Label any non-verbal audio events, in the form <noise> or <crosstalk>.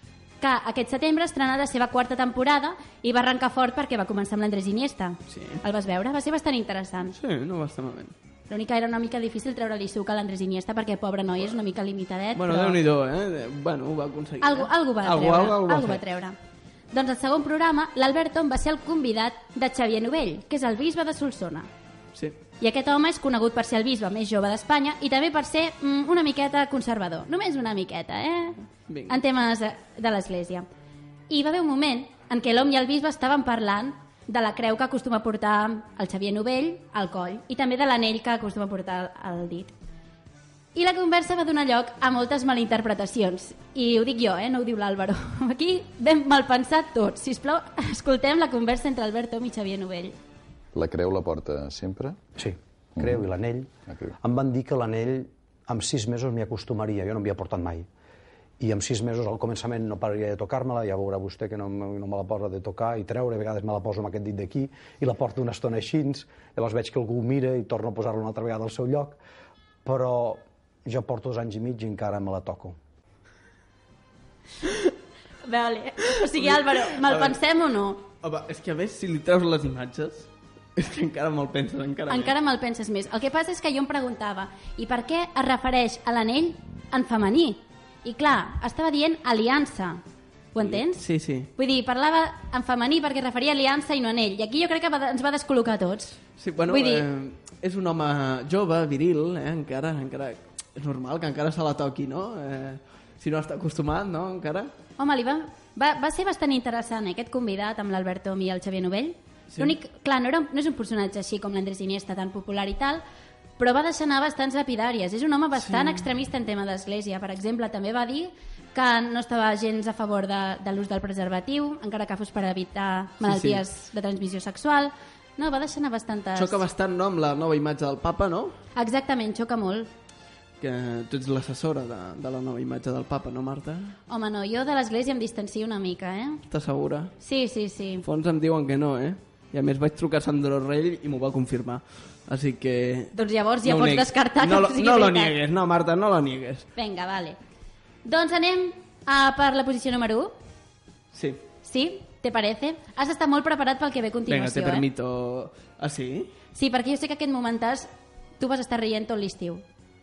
que aquest setembre estrenà la seva quarta temporada i va arrencar fort perquè va començar amb l'Andrés Iniesta. Sí. El vas veure? Va ser bastant interessant. Sí, no va estar malament. L'únic que era una mica difícil treure-li suc a l'Andrés Iniesta perquè, pobre noi, és una mica limitadet. Bueno, però... Déu-n'hi-do, eh? De- Bueno, ho va aconseguir. Algú, eh? algú va algú, treure. Algú, algú, algú va va fer. treure. Doncs al segon programa, l'Albert Tom va ser el convidat de Xavier Novell, que és el bisbe de Solsona. Sí. I aquest home és conegut per ser el bisbe més jove d'Espanya i també per ser mm, una miqueta conservador. Només una miqueta, eh? Vinga. En temes eh, de l'Església. I hi va haver un moment en què l'home i el bisbe estaven parlant de la creu que acostuma a portar el Xavier Novell al coll i també de l'anell que acostuma a portar al dit. I la conversa va donar lloc a moltes malinterpretacions. I ho dic jo, eh? no ho diu l'Àlvaro. <laughs> Aquí vam malpensar tots. Si plau, escoltem la conversa entre Albert Tom i Xavier Novell. La creu la porta sempre? Sí, creu i l'anell. Em van dir que l'anell amb sis mesos m'hi acostumaria, jo no m'hi havia portat mai. I amb sis mesos al començament no pararia de tocar-me-la, ja veurà vostè que no, me- no me la posa de tocar i treure, a vegades me la poso amb aquest dit d'aquí i la porto una estona així, llavors veig que algú ho mira i torno a posar-la una altra vegada al seu lloc, però jo porto dos anys i mig i encara me la toco. Vale. O sigui, Álvaro, malpensem o no? Home, és que a més, si li treus les imatges, <laughs> és que encara me'l penses, encara, Encara me'l penses més. El que passa és que jo em preguntava i per què es refereix a l'anell en femení? I clar, estava dient aliança. Ho entens? Sí, sí. Vull dir, parlava en femení perquè es referia a aliança i no anell. I aquí jo crec que va, ens va descol·locar a tots. sí bueno, Vull dir- eh, és un home jove, viril, eh, encara, encara... És normal que encara se la toqui, no? Eh, si no està acostumat, no, encara? Home, li va, va, va ser bastant interessant eh, aquest convidat amb l'Albert Tom i el Xavier Novell. Sí. Sí. L'únic, clar, no, era, no és un personatge així com l'Andrés Iniesta, tan popular i tal, però va deixar anar bastants lapidàries. És un home bastant extremista en tema d'església. Per exemple, també va dir que no estava gens a favor de, de l'ús del preservatiu, encara que fos per evitar sí. malalties de transmissió sexual. No, va deixar anar bastantes... Xoca bastant, no?, amb la nova imatge del papa, no? Exactament, xoca molt. Que tu ets l'assessora de, de la nova imatge del papa, no, Marta? Home, no, jo de l'església em distancio una mica, eh? Estàs segura? Sí, sí, sí. Fons em diuen que no, eh? I a més vaig trucar a Sandro Rell i m'ho va confirmar. Així que... Doncs llavors ja ho pots neguis. descartar que no, lo- sigui No lo veritat. niegues, no, Marta, no lo niegues. Vinga, vale. Doncs anem a per la posició número 1. Sí. Sí? Te parece? Has estat molt preparat pel que ve a Vinga, continuació, te permito... Ah, sí? eh? Sí, perquè jo sé que aquest momentàs tu vas estar rient tot l'estiu.